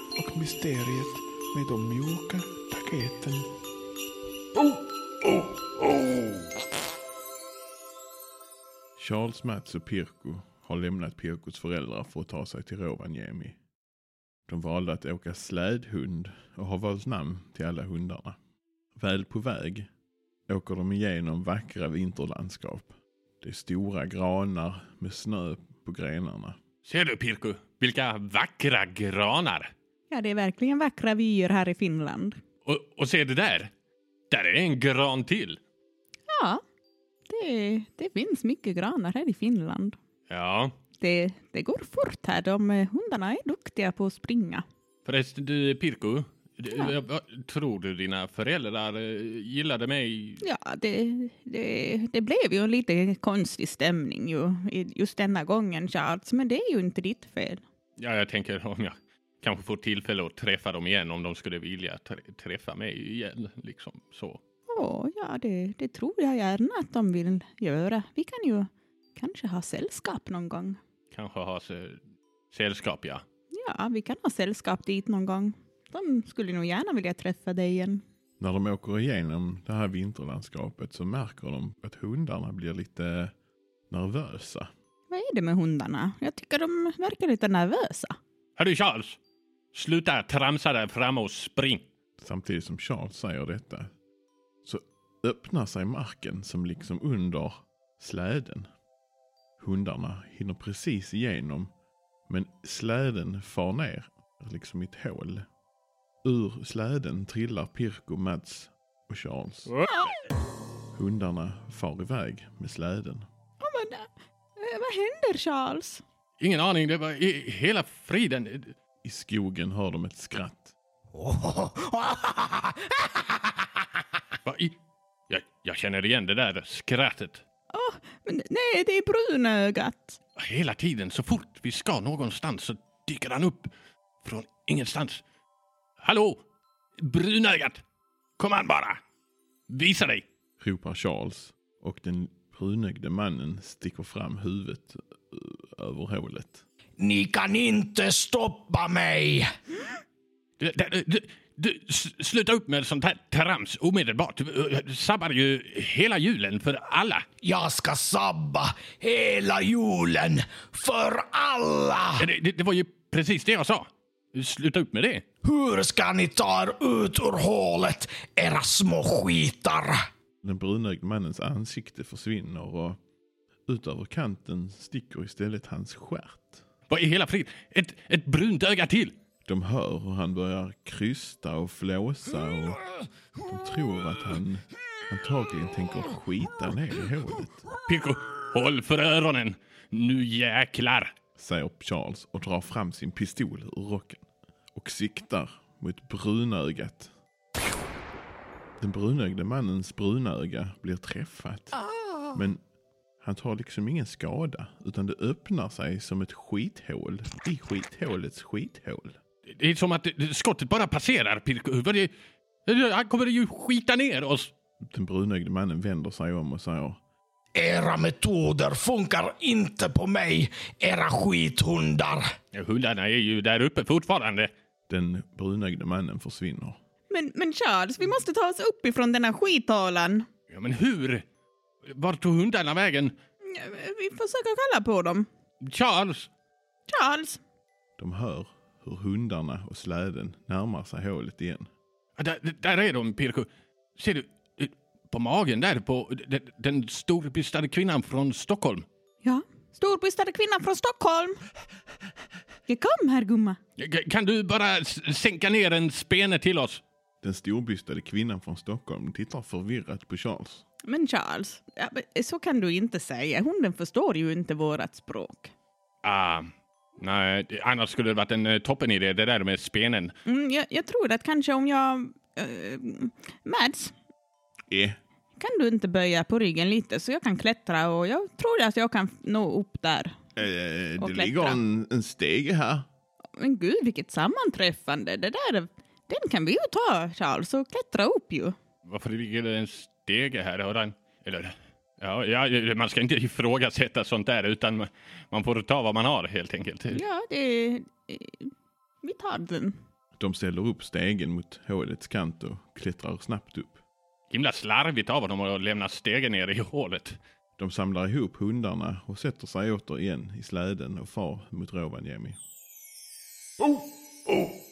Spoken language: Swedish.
och Mysteriet med de mjuka paketen. Charles, Mats och Pirko har lämnat Pirkos föräldrar för att ta sig till Rovaniemi. De valde att åka slädhund och har valt namn till alla hundarna. Väl på väg åker de igenom vackra vinterlandskap. Det är stora granar med snö på grenarna. Ser du Pirko, vilka vackra granar! Ja, det är verkligen vackra vyer här i Finland. Och, och se det där! Där är en gran till! Ja, det, det finns mycket granar här i Finland. Ja, Det, det går fort här. De eh, hundarna är duktiga på att springa. förresten du Pirko, du, Ja. jag- jag- tror du dina föräldrar eh, gillade mig? Ja, det, det, det blev ju en lite konstig stämning ju, i- just denna gången, Charles. Men det är ju inte ditt fel. Ja, jag tänker om jag kanske får tillfälle att träffa dem igen om de skulle vilja trä- träffa mig igen, liksom så. Åh, ja, det, det tror jag gärna att de vill göra. Vi kan ju kanske ha sällskap någon gång. Kanske ha se- sällskap, ja. Ja, vi kan ha sällskap dit någon gång. De skulle nog gärna vilja träffa dig igen. När de åker igenom det här vinterlandskapet så märker de att hundarna blir lite nervösa. Vad är det med hundarna? Jag tycker de verkar lite nervösa. Hördu Charles! Sluta tramsa där framme och spring! Samtidigt som Charles säger detta så öppnar sig marken som liksom under släden. Hundarna hinner precis igenom men släden far ner liksom i ett hål. Ur släden trillar Pirko, Mats och Charles. Hundarna far iväg med släden. Oh, men, eh, vad händer, Charles? Ingen aning, det var i, hela friden. I skogen hör de ett skratt. Va, i, jag, jag känner igen det där skrattet. Åh, men, nej, det är brunögat. Hela tiden, så fort vi ska någonstans så dyker han upp från ingenstans. Hallå! Brunögat! Kom an bara! Visa dig! ropar Charles och den brunögde mannen sticker fram huvudet eh, över hålet. Ni kan inte stoppa mig! Du, du, du, du, s- sluta upp med sånt här trams omedelbart. Du eh, sabbar ju hela julen för alla. Jag ska sabba hela julen för alla! Ja, Det, det, det var ju precis det jag sa. Sluta upp med det. Hur ska ni ta er ut ur hålet, era små skitar? Den brunögde mannens ansikte försvinner och utöver kanten sticker istället hans stjärt. Vad i hela frid? Ett, ett brunt öga till! De hör hur han börjar krysta och flåsa och de tror att han antagligen tänker skita ner i hålet. Pirko, håll för öronen! Nu jäklar! Säger Charles och drar fram sin pistol ur rocken och siktar mot brunögat. Den brunögde mannens brunöga blir träffat. Men han tar liksom ingen skada utan det öppnar sig som ett skithål i skithålets skithål. Det är som att eh, skottet bara passerar, Pirko. Vad det- eh, Han kommer ju skita ner oss! Den brunögde mannen vänder sig om och säger Era metoder funkar inte på mig, era skithundar. Ja, Hundarna är ju där uppe fortfarande. den brunögde mannen försvinner. Men, men Charles, vi måste ta oss upp ifrån denna skithålan. Ja, men hur? Vart tog hundarna vägen? Eh, Vi försöker kalla på dem. Charles! Charles! De hör hur hundarna och släden närmar sig hålet igen. Ja, Där, där är de, Pirko. Ser du? eh, På magen där, på den, den storbystade kvinnan från Stockholm. Ja? Storbystade kvinnan från Stockholm! Ja, kom här, gumma. K- Kan du bara s- sänka ner en spene till oss? Den storbystade kvinnan från Stockholm tittar förvirrat på Charles. Men Charles, ja, men eh, så kan du inte säga. Hunden förstår ju inte vårt språk. Ah, nej, det- annars skulle det varit en eh, toppen idé, det där med spenen. Mm, jag, jag tror att kanske om jag... Äh, Mads, Eh, kan du inte böja på ryggen lite så jag kan klättra och jag tror att jag kan nå upp där. Eh, Och det klättra. ligger en, en stege här. Men gud, vilket sammanträffande. Det där, den kan vi ju ta, Charles, och klättra upp ju. Varför ligger det en stege här? Har han, eller Ja, ja, man ska inte ifrågasätta sånt där utan man får ta vad man har helt enkelt. Ja, det... eh, Vi tar den. De ställer upp stegen mot hålets kant och klättrar snabbt upp. Himla slarvigt av dem att lämna stegen ner i hålet. De samlar ihop hundarna och sätter sig återigen i släden och far mot Rovaniemi. Oh, oh,